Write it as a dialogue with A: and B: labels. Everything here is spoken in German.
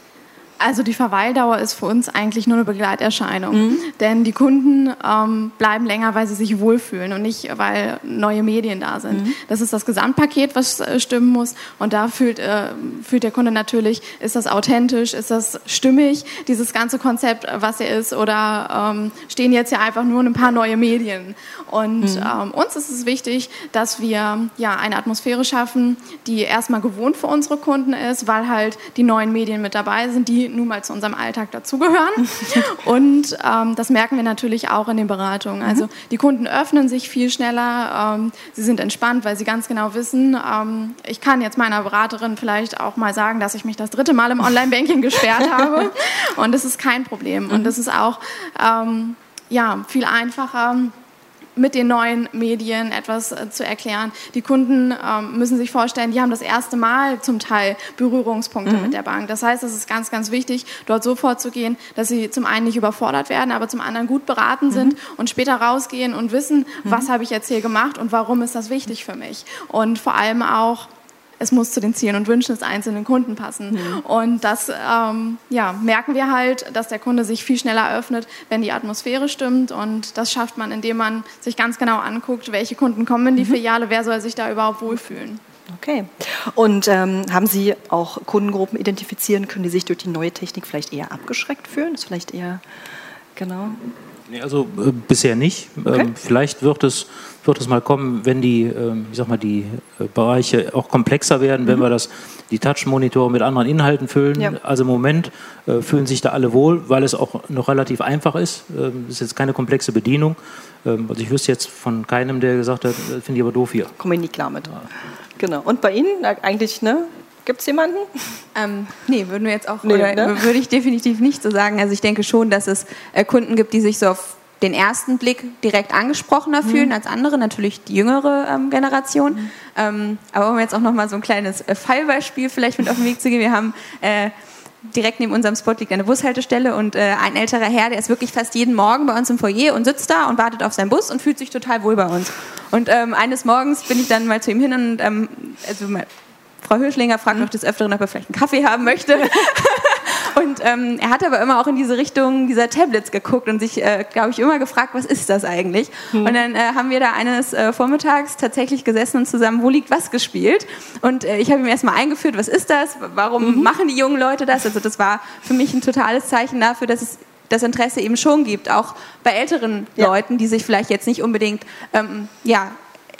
A: Also die Verweildauer ist für uns eigentlich nur eine Begleiterscheinung. Mhm. Denn die Kunden ähm, bleiben länger, weil sie sich wohlfühlen und nicht, weil neue Medien da sind. Mhm. Das ist das Gesamtpaket, was äh, stimmen muss. Und da fühlt, äh, fühlt der Kunde natürlich, ist das authentisch, ist das stimmig, dieses ganze Konzept, was er ist, oder ähm, stehen jetzt ja einfach nur ein paar neue Medien. Und mhm. ähm, uns ist es wichtig, dass wir ja eine Atmosphäre schaffen, die erstmal gewohnt für unsere Kunden ist, weil halt die neuen Medien mit dabei sind, die nun mal zu unserem Alltag dazugehören. Und ähm, das merken wir natürlich auch in den Beratungen. Also mhm. die Kunden öffnen sich viel schneller, ähm, sie sind entspannt, weil sie ganz genau wissen, ähm, ich kann jetzt meiner Beraterin vielleicht auch mal sagen, dass ich mich das dritte Mal im Online-Banking gesperrt habe. Und das ist kein Problem. Und mhm. das ist auch ähm, ja, viel einfacher mit den neuen Medien etwas äh, zu erklären. Die Kunden ähm, müssen sich vorstellen, die haben das erste Mal zum Teil Berührungspunkte mhm. mit der Bank. Das heißt, es ist ganz, ganz wichtig, dort so vorzugehen, dass sie zum einen nicht überfordert werden, aber zum anderen gut beraten mhm. sind und später rausgehen und wissen, mhm. was habe ich jetzt hier gemacht und warum ist das wichtig für mich. Und vor allem auch, es muss zu den Zielen und Wünschen des einzelnen Kunden passen. Mhm. Und das ähm, ja, merken wir halt, dass der Kunde sich viel schneller öffnet, wenn die Atmosphäre stimmt. Und das schafft man, indem man sich ganz genau anguckt, welche Kunden kommen in die mhm. Filiale, wer soll sich da überhaupt wohlfühlen.
B: Okay. Und ähm, haben Sie auch Kundengruppen identifizieren können, die sich durch die neue Technik vielleicht eher abgeschreckt fühlen? Das ist vielleicht eher, genau.
C: Nee, also äh, bisher nicht. Okay. Ähm, vielleicht wird es wird es mal kommen, wenn die, ähm, ich sag mal, die äh, Bereiche auch komplexer werden, mhm. wenn wir das, die Touch-Monitore mit anderen Inhalten füllen. Ja. Also im Moment äh, fühlen sich da alle wohl, weil es auch noch relativ einfach ist. Ähm, es ist jetzt keine komplexe Bedienung. Ähm, also ich wüsste jetzt von keinem, der gesagt hat, äh, finde ich aber doof hier.
B: Komme ich nicht klar mit. Ja. Genau. Und bei Ihnen eigentlich, ne? Gibt es jemanden?
D: Ähm, nee, würden wir jetzt auch, nee, ne? würde ich definitiv nicht so sagen. Also ich denke schon, dass es äh, Kunden gibt, die sich so auf den ersten Blick direkt angesprochener mhm. fühlen als andere, natürlich die jüngere ähm, Generation. Mhm. Ähm, aber um jetzt auch noch mal so ein kleines äh, Fallbeispiel vielleicht mit auf den Weg zu gehen, wir haben äh, direkt neben unserem Spot liegt eine Bushaltestelle und äh, ein älterer Herr, der ist wirklich fast jeden Morgen bei uns im Foyer und sitzt da und wartet auf seinen Bus und fühlt sich total wohl bei uns. Und ähm, eines Morgens bin ich dann mal zu ihm hin und ähm, also Frau Hirschlinger fragt noch des Öfteren, ob er vielleicht einen Kaffee haben möchte. Und ähm, er hat aber immer auch in diese Richtung dieser Tablets geguckt und sich, äh, glaube ich, immer gefragt, was ist das eigentlich? Mhm. Und dann äh, haben wir da eines äh, Vormittags tatsächlich gesessen und zusammen Wo liegt was gespielt. Und äh, ich habe ihm erstmal eingeführt, was ist das? Warum mhm. machen die jungen Leute das? Also das war für mich ein totales Zeichen dafür, dass es das Interesse eben schon gibt, auch bei älteren ja. Leuten, die sich vielleicht jetzt nicht unbedingt ähm, ja,